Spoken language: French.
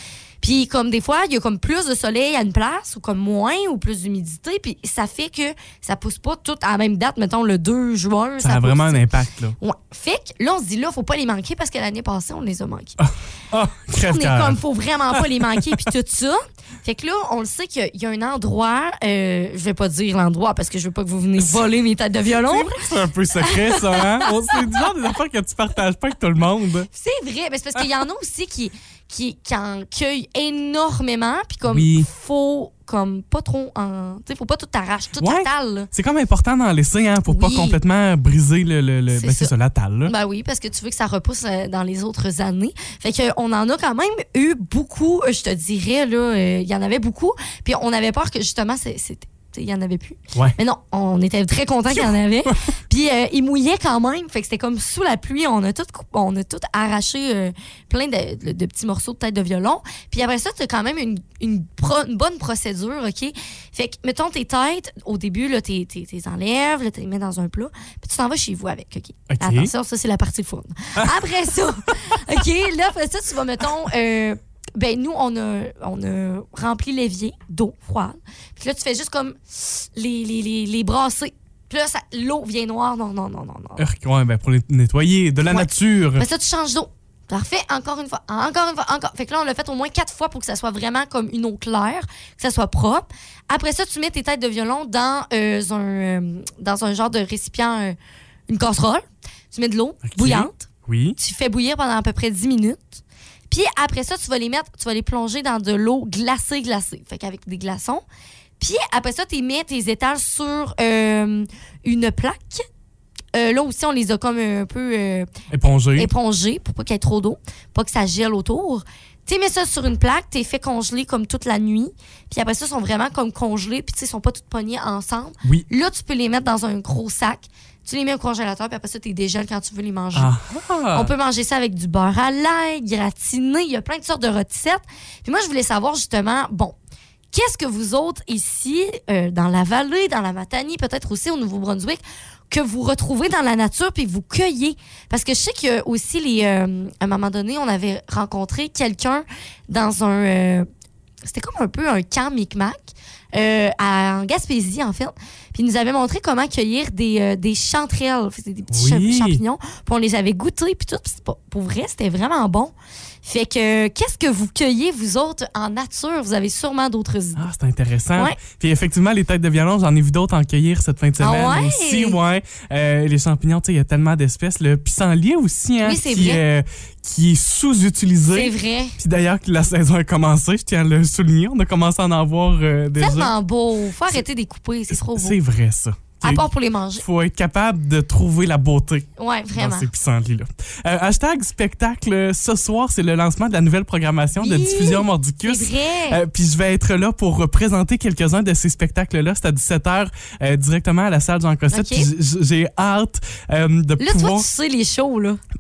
Puis comme des fois, il y a comme plus de soleil à une place ou comme moins ou plus d'humidité, puis ça fait que ça pousse pas tout à la même date, mettons le 2 juin. Ça a pousse, vraiment un tu sais. impact, là. Ouais. Fait que là, on se dit là, faut pas les manquer parce que l'année passée, on les a manqués. Ah, crève on est comme, faut vraiment pas les manquer, puis tout ça. Fait que là, on le sait qu'il y a un endroit, euh, je vais pas dire l'endroit parce que je veux pas que vous venez voler mes têtes de violon. C'est un peu secret, ça, hein? On- C'est du genre des affaires que tu partages pas avec tout le monde. C'est vrai, mais c'est parce qu'il y en a aussi qui, qui, qui en cueillent énormément, puis comme, Oui. faut comme pas trop en. Tu sais, faut pas tout t'arracher, tout Ouais. Hein? la talle, là. C'est comme important d'en laisser, hein, pour pas Oui. complètement briser le. le, le- C'est ben, c'est ça. ça, la talle, là. Ben oui, parce que tu veux que ça repousse euh, dans les autres années. Fait que euh, on en a quand même eu beaucoup, euh, je te dirais, là, euh, il y en avait beaucoup. Puis on avait peur que justement, c'est- c'était- tu sais, il y en avait plus. Ouais. Mais non, on était très contents qu'il y en avait. Puis euh, il mouillait quand même. Fait que c'était comme sous la pluie. On a tout, coup- on a tout arraché euh, plein de, de- de petits morceaux de tête de violon. Puis après ça, tu as quand même une, une pro- une bonne procédure, OK? Fait que, mettons tes têtes, au début, là, t'es, t'es, t'es enlèves, là, t'es mets dans un plat, puis tu t'en vas chez vous avec, OK? OK. Attention, ça, c'est la partie fun. Après ça, OK, là, après ça, tu vas, mettons, euh, ben nous, on a, on a rempli l'évier d'eau froide. Puis là, tu fais juste comme les, les, les, les brasser. Puis là, ça- l'eau vient noire. Non, non, non, non, non. Urk, ouais, ben, pour les nettoyer, de la Ouais. nature. Mais ça, tu changes d'eau. Parfait, encore une fois, encore une fois, encore. Fait que là, on l'a fait au moins quatre fois pour que ça soit vraiment comme une eau claire, que ça soit propre. Après ça, tu mets tes têtes de violon dans, euh, un, euh, dans un genre de récipient, euh, une casserole. Tu mets de l'eau Ok. bouillante. Oui. Tu fais bouillir pendant à peu près 10 minutes. Puis après ça, tu vas les mettre, tu vas les plonger dans de l'eau glacée, glacée. Fait qu'avec des glaçons. Puis après ça, tu les mets, tes étales sur euh, une plaque. Euh, là aussi, on les a comme un peu. euh, Éponger. éponger pour pas qu'il y ait trop d'eau, pas que ça gèle autour. Tu mets ça sur une plaque, t'es fait congeler comme toute la nuit, puis après ça, ils sont vraiment comme congelés, puis tu sais, ils sont pas toutes pognés ensemble. Oui. Là, tu peux les mettre dans un gros sac, tu les mets au congélateur, puis après ça, t'es dégèles quand tu veux les manger. Ah. On peut manger ça avec du beurre à l'ail, gratiné, il y a plein de sortes de recettes. Puis moi, je voulais savoir justement, bon, qu'est-ce que vous autres ici, euh, dans la vallée, dans la Matanie, peut-être aussi au Nouveau-Brunswick, que vous retrouvez dans la nature puis vous cueillez? Parce que je sais que aussi, les, euh, à un moment donné, on avait rencontré quelqu'un dans un... euh, c'était comme un peu un camp micmac euh, à, en Gaspésie, en fait. Puis il nous avait montré comment cueillir des, euh, des chanterelles, c'est des petits Oui. champ- champignons. Puis on les avait goûtés, puis tout. Puis c'est pas- pour vrai, c'était vraiment bon. Fait que euh, qu'est-ce que vous cueillez, vous autres, en nature? Vous avez sûrement d'autres idées. Ah, c'est intéressant. Ouais. Puis effectivement, les têtes de violon, j'en ai vu d'autres en cueillir cette fin de Ah semaine ouais? aussi, ouais. Euh, les champignons, tu sais, il y a tellement d'espèces. Le pissenlit aussi, hein, Oui, c'est qui, euh, qui est C'est sous-utilisé. vrai. Puis d'ailleurs, que la saison a commencé, je tiens à le souligner, on a commencé à en avoir euh, déjà. Tellement beau. Faut arrêter de les couper, c'est trop beau. C'est vrai, ça. À part pour les manger. faut être capable de trouver la beauté Ouais, dans vraiment. ces pissenlits-là. Euh, hashtag spectacle, ce soir, c'est le lancement de la nouvelle programmation de Oui, diffusion Mordicus. C'est vrai. Euh, puis je vais être là pour euh, présenter quelques-uns de ces spectacles-là. C'est à 17h euh, directement à la salle Jean Cossette. Ok. Puis j- J'ai hâte euh, de Là, toi, pouvoir. tu sais les shows, là.